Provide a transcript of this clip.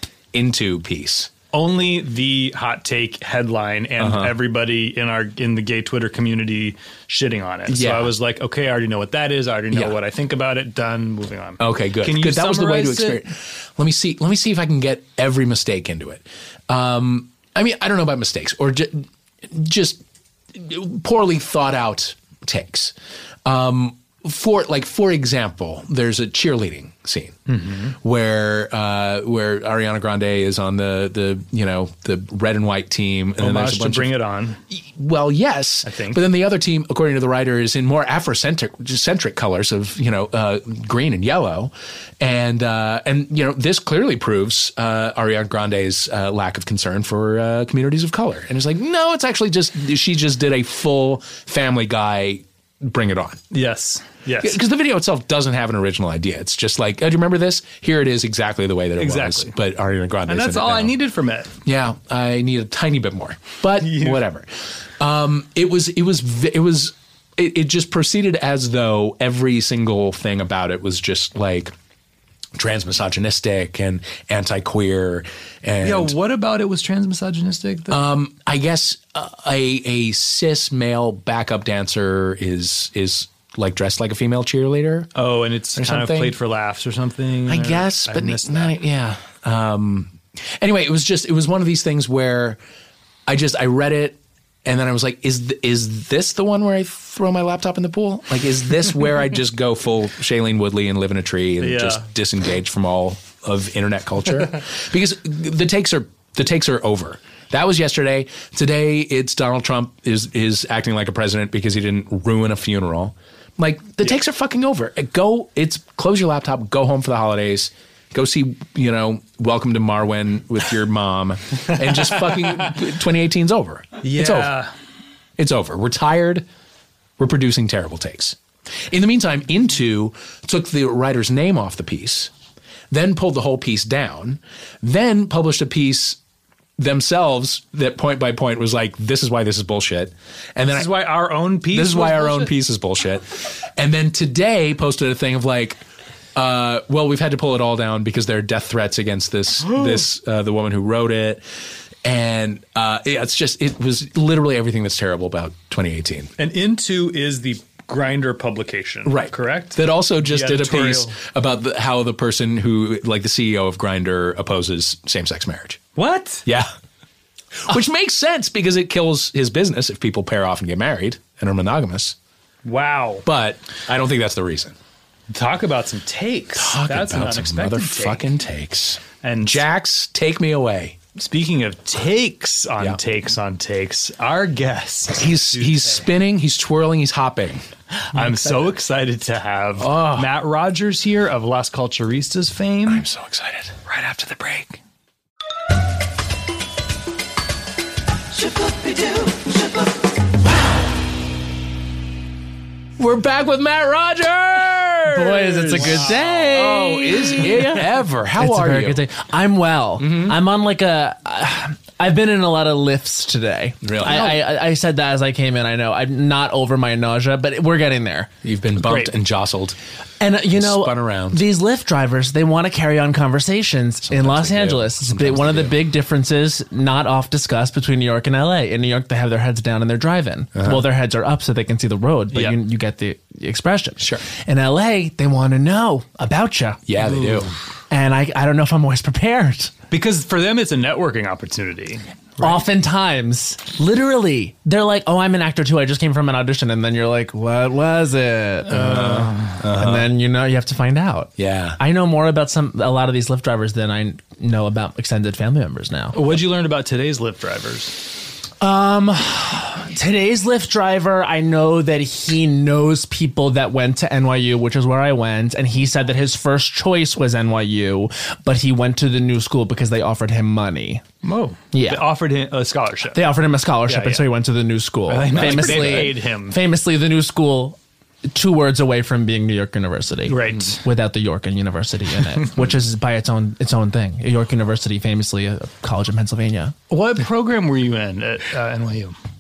into piece? Only the hot take headline and Uh-huh. everybody in our in the gay Twitter community shitting on it. Yeah. So I was like, okay, I already know what that is. I already know Yeah. what I think about it. Done. Moving on. Okay, good. Can you good. That was the way to summarize it? experience. Let me see. Let me see if I can get every mistake into it. Um, I mean, I don't know about mistakes or ju- just poorly thought out takes. Um, for like, for example, there's a cheerleading scene Mm-hmm. where uh, where Ariana Grande is on the the you know the red and white team, and then Homage there's a to bunch of bring it on. well, yes, I think. But then the other team, according to the writer, is in more Afrocentric centric colors of you know uh, green and yellow, and uh, and you know this clearly proves uh, Ariana Grande's uh, lack of concern for uh, communities of color. And it's like, no, it's actually just she just did a full Family Guy. Bring it on. Yes. Yes. Because the video itself doesn't have an original idea. It's just like, oh, do you remember this? Here it is exactly the way that it Exactly. was. But Ariana Grande. And that's all I needed from it. Yeah, I need a tiny bit more, but whatever. Um, it was it was v- it was it, it just proceeded as though every single thing about it was just like transmisogynistic and anti-queer and Yeah, what about it was transmisogynistic? though? I guess uh, a a cis male backup dancer is is like dressed like a female cheerleader. oh, and it's kind something? of played for laughs or something. I guess, but missed n- not, yeah. Um, anyway, it was just it was one of these things where I just I read it and then I was like, is th- is this the one where I throw my laptop in the pool? Like, is this where I just go full Shailene Woodley and live in a tree and Yeah. just disengage from all of internet culture? because the takes are the takes are over. That was yesterday. Today, it's Donald Trump is is acting like a president because he didn't ruin a funeral. Like the takes are fucking over. Uh, Go, it's close your laptop. Go home for the holidays. Go see, you know, Welcome to Marwen with your mom, and just fucking 2018's over. yeah. It's over. It's over. We're tired. We're producing terrible takes. In the meantime, Into took the writer's name off the piece, then pulled the whole piece down, then published a piece themselves that point by point was like, this is why this is bullshit. And then This is I- why our own piece. this is why was our own bullshit. piece is bullshit. and then today posted a thing of like, uh, well, we've had to pull it all down because there are death threats against this this uh, the woman who wrote it, and uh, yeah, it's just it was literally everything that's terrible about 2018. And into is the grinder publication. Correct? That also just The did a editorial. piece about the, how the person who like the CEO of Grinder opposes same sex marriage. what? Yeah. Which makes sense because it kills his business if people pair off and get married and are monogamous. Wow. But I don't think that's the reason. Talk about some takes. Talk That's about an some motherfucking unexpected take. takes. And Jack, Jax, take me away. speaking of takes on Yeah. takes on takes, our guest. He's he's spinning, he's twirling, he's hopping. I'm so excited to have Matt Rogers here of Las Culturistas fame. Ah. I'm so excited. right after the break. We're back with Matt Rogers. Boys, it's a good day. Oh, is it ever? How it's are a very you? Mm-hmm. good day. I'm well. I'm on like a. have been in a lot of lifts today. Really? I, I, I said that as I came in. I know I'm not over my nausea, but we're getting there. You've been bumped Great. and jostled. And uh, you know, spun around. these Lyft drivers, they want to carry on conversations in Los they do. Angeles. It's a bit- Sometimes one of they the do. big differences, not oft discussed, between New York and LA. In New York, they have their heads down and they're driving. Uh-huh. Well, their heads are up so they can see the road, but Yeah. you, you get the expression. Sure. In LA, they want to know about you. Yeah, they do. And I, I don't know if I'm always prepared. because for them it's a networking opportunity. Oftentimes, literally, they're like, "Oh, I'm an actor too. I just came from an audition," and then you're like, "What was it?" Uh, And then you know you have to find out. Yeah. I know more about some a lot of these Lyft drivers than I know about extended family members now. What'd you learn about today's Lyft drivers? Today's Lyft driver, I know that he knows people that went to NYU, which is where I went, and he said that his first choice was NYU, but he went to the new school because they offered him money. Mo. Yeah. They offered him a scholarship. They offered him a scholarship, Yeah, and so yeah. he went to the new school. Right. Famously, They paid him. Famously, the new school, two words away from being New York University, Right. Without the York and University in it, which is by its own its own thing. York University, famously a college in Pennsylvania. What program were you in at uh, NYU?